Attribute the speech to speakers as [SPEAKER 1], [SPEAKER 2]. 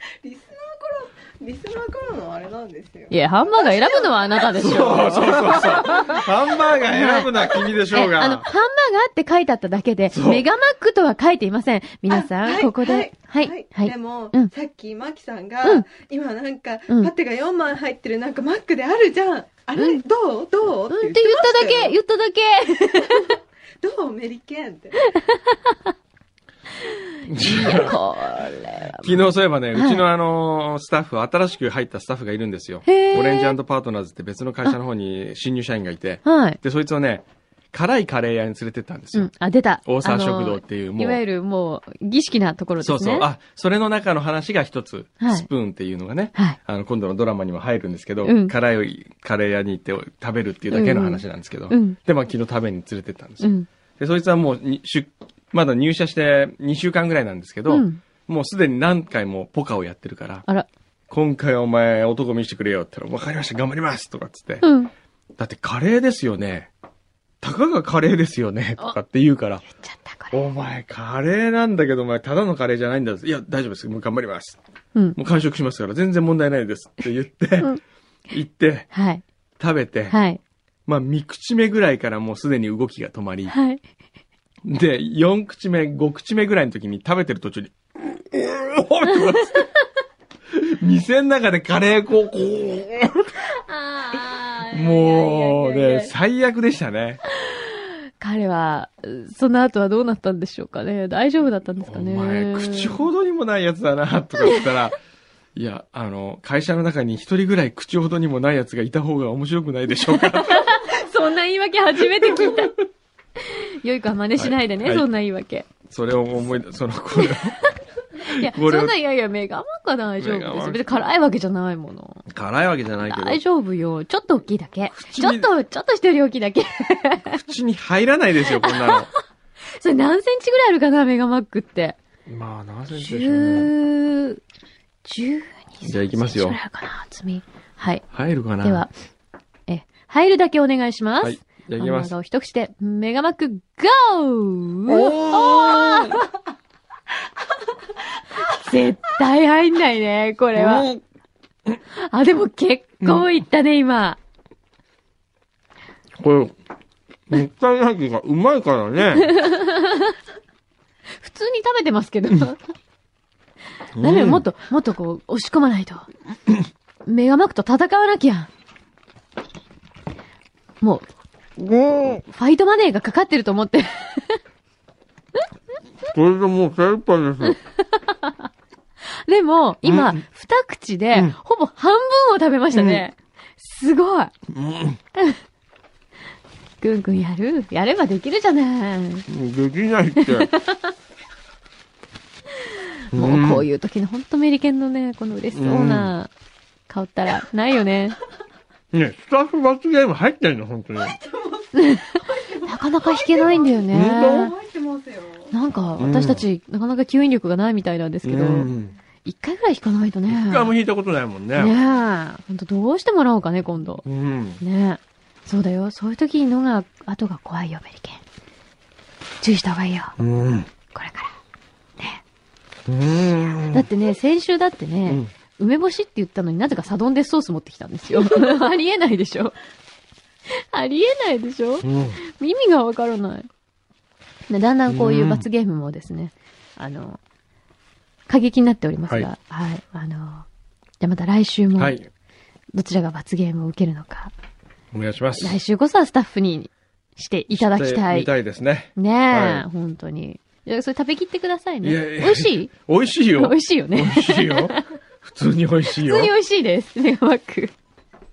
[SPEAKER 1] リスナーから、リスナーからのあれなんですよ。
[SPEAKER 2] いや、ハンバーガー選ぶのはあなたでしょ。
[SPEAKER 3] そうそうそうそう。ハンバーガー選ぶのは君でしょう
[SPEAKER 2] えあの、ハンバ
[SPEAKER 3] が
[SPEAKER 2] ー。ガーって書いてあっただけで
[SPEAKER 3] そ、う
[SPEAKER 2] メガマックとは書いていません。皆さん、
[SPEAKER 1] あはい
[SPEAKER 2] ここで、は
[SPEAKER 1] はいい、。
[SPEAKER 2] はい。
[SPEAKER 1] でも、
[SPEAKER 2] うん
[SPEAKER 1] さっきマキさんが、
[SPEAKER 2] うん
[SPEAKER 1] 今なんか、
[SPEAKER 2] うん
[SPEAKER 1] パテが4枚入ってるなんかマックであるじゃん。あれ、
[SPEAKER 2] うん
[SPEAKER 1] どうどう
[SPEAKER 2] うんって言っただけ、
[SPEAKER 1] 言
[SPEAKER 2] 言っただけ。
[SPEAKER 1] ってましたよどうメリケンって。
[SPEAKER 2] これ
[SPEAKER 3] 昨日そういえばね、
[SPEAKER 2] はいう
[SPEAKER 3] ちのあのー、スタッフ、新しく入ったスタッフがいるんですよ。
[SPEAKER 2] へー
[SPEAKER 3] オレンジパートナーズって別の会社の方に新入社員がいて、
[SPEAKER 2] は。はい。
[SPEAKER 3] で、そいつをね、辛いカレー屋に連れてったんです
[SPEAKER 2] う
[SPEAKER 3] よ。
[SPEAKER 2] ん。あ、出た。
[SPEAKER 3] 大
[SPEAKER 2] あ
[SPEAKER 3] 沢
[SPEAKER 2] の
[SPEAKER 3] 食堂っていう、もう。
[SPEAKER 2] いわゆるもう、儀式なところです
[SPEAKER 3] そ
[SPEAKER 2] ね。
[SPEAKER 3] うそう。あ、それの中の話が一つ、
[SPEAKER 2] はい
[SPEAKER 3] スプーンっていうのがね、
[SPEAKER 2] はい。
[SPEAKER 3] あの、今度のドラマにも入るんですけど、
[SPEAKER 2] うん
[SPEAKER 3] 辛いカレー屋に行って食べるっていうだけの話なんですけど、
[SPEAKER 2] うん
[SPEAKER 3] で、まあ昨日食べに連れてったんです
[SPEAKER 2] う
[SPEAKER 3] よ。
[SPEAKER 2] ん。
[SPEAKER 3] で、そいつはもうに、出まだ入社して2週間ぐらいなんですけど、
[SPEAKER 2] うん
[SPEAKER 3] もうすでに何回もポカをやってるから、
[SPEAKER 2] あら。
[SPEAKER 3] 今回お前男見せてくれよって言ったら、わかりました、頑張りますとかっつって、
[SPEAKER 2] うん。
[SPEAKER 3] だってカレーですよね。たかがカレーですよねとかって言うから、
[SPEAKER 2] ちゃった、これ。
[SPEAKER 3] お前カレーなんだけど、お前ただのカレーじゃないんだぞ。いや、大丈夫です。もう頑張ります。
[SPEAKER 2] うん。
[SPEAKER 3] もう完食しますから、全然問題ないですって言って、
[SPEAKER 2] うん
[SPEAKER 3] 行って、
[SPEAKER 2] はい。
[SPEAKER 3] 食べて、
[SPEAKER 2] はい。
[SPEAKER 3] まあ、3口目ぐらいからもうすでに動きが止まり、
[SPEAKER 2] はい。
[SPEAKER 3] で、4口目、5口目ぐらいの時に食べてる途中に、うおーっとかっつって店の中でカレーこう、こう、
[SPEAKER 2] あ
[SPEAKER 3] もうね、最悪でしたね。
[SPEAKER 2] 彼は、その後はどうなったんでしょうかね。大丈夫だったんですか
[SPEAKER 3] お
[SPEAKER 2] ね。
[SPEAKER 3] 前、口ほどにもないやつだな、とか言っ たら、いや、あの、会社の中に一人ぐらい口ほどにもないやつがいた方が面白くないでしょ うか。
[SPEAKER 2] そんな言い訳初めて聞いた。良い子は真似しないでね、
[SPEAKER 3] はい
[SPEAKER 2] そんな言い訳。
[SPEAKER 3] それを思い出、その、これを。
[SPEAKER 2] いや、そ
[SPEAKER 3] こ
[SPEAKER 2] ん
[SPEAKER 3] れを
[SPEAKER 2] な、いやいや、メガマックは大丈
[SPEAKER 3] メガ
[SPEAKER 2] 夫で
[SPEAKER 3] マ
[SPEAKER 2] す。
[SPEAKER 3] ック
[SPEAKER 2] 別に辛いわけじゃないもの。
[SPEAKER 3] 辛いわけじゃないけど。
[SPEAKER 2] 大丈夫よ。ちょっと大きいだけ。
[SPEAKER 3] 口
[SPEAKER 2] ちょっ
[SPEAKER 3] に
[SPEAKER 2] と、ちょっと一人より大きいだけ。
[SPEAKER 3] 口に入らないですよ、こん な
[SPEAKER 2] それ何センチぐらいあるかな、メガマックって。
[SPEAKER 3] の。まあ、何センチでしょうね。
[SPEAKER 2] 十、十二
[SPEAKER 3] じゃあ行きますよ
[SPEAKER 2] センチぐらいあるかな、厚み。はい。
[SPEAKER 3] 入るかな
[SPEAKER 2] では、え、入るだけお願いします。
[SPEAKER 3] はい。じゃあ行き
[SPEAKER 2] ハンバ
[SPEAKER 3] ま
[SPEAKER 2] ー
[SPEAKER 3] す
[SPEAKER 2] ガー。を一口で、メガマック、ゴー
[SPEAKER 3] おー
[SPEAKER 2] 絶対入んないね、これは。
[SPEAKER 3] うん
[SPEAKER 2] あ、でも結構いったね、今。
[SPEAKER 3] これ、もったいないけど、うまいから ね。
[SPEAKER 2] 普通に食べてますけど。ダメよ、もっと、もっとこう、押し込まない と。メガマックと戦わなきゃ。も
[SPEAKER 3] うん。
[SPEAKER 2] う、ファイトマネーがかかってると思って。
[SPEAKER 3] これでもう精一杯です。
[SPEAKER 2] でも、今、
[SPEAKER 3] うん
[SPEAKER 2] 二口で、
[SPEAKER 3] うん
[SPEAKER 2] ほぼ半分を食べましたね。すごい。ぐんぐんやるやればできるじゃない。
[SPEAKER 3] うん。できないって。
[SPEAKER 2] もうこう
[SPEAKER 3] い
[SPEAKER 2] いう時のほんとメリケンのね、この嬉しそうな顔ったら、ないよね。
[SPEAKER 3] うん。ね、スタッフ罰ゲーム入ってんの、本当に。
[SPEAKER 2] なかなか弾けないんだよね。
[SPEAKER 1] 入ってますよ。
[SPEAKER 2] なんか、私たち、なかなか吸引力がないみたいなんですけど、
[SPEAKER 3] うん。
[SPEAKER 2] 一回ぐらい弾かないとね。
[SPEAKER 3] 一回も引いたことないもん
[SPEAKER 2] ねえ。
[SPEAKER 3] ね。
[SPEAKER 2] ほんとどうしてもらおうかね、今度。
[SPEAKER 3] うん。
[SPEAKER 2] ねえ。そうだよ。そういう時のが、後が怖いよ、メリケン。注意した方がいいよ。
[SPEAKER 3] うん。
[SPEAKER 2] これから。
[SPEAKER 3] うん
[SPEAKER 2] だってね、先週だってね、梅干しって言ったのになぜかサドンデスソース持ってきたんです よ。ありえないでしょ。ありえないでしょ
[SPEAKER 3] うん。
[SPEAKER 2] 意味がわからない。でだんだんこういう
[SPEAKER 3] うん
[SPEAKER 2] 罰ゲームもですね、あの、過激になっております
[SPEAKER 3] は
[SPEAKER 2] が、はい、あの、じゃあまた来週も
[SPEAKER 3] は、い。
[SPEAKER 2] どちらが罰ゲームを受けるのか、
[SPEAKER 3] お願いします。
[SPEAKER 2] 来週こそはスタッフにしていただきた
[SPEAKER 3] 見
[SPEAKER 2] い。
[SPEAKER 3] たいですね。
[SPEAKER 2] ねえ、
[SPEAKER 3] はい
[SPEAKER 2] 本当に。いや、それ食べきってくださいね。
[SPEAKER 3] いやいや
[SPEAKER 2] 美味しい
[SPEAKER 3] 美味しいよ。
[SPEAKER 2] 美味しいよ
[SPEAKER 3] 美
[SPEAKER 2] ね。
[SPEAKER 3] 味しいよ。普通に美味しい
[SPEAKER 2] 普
[SPEAKER 3] よ
[SPEAKER 2] 通に。美味しいです。メガマック。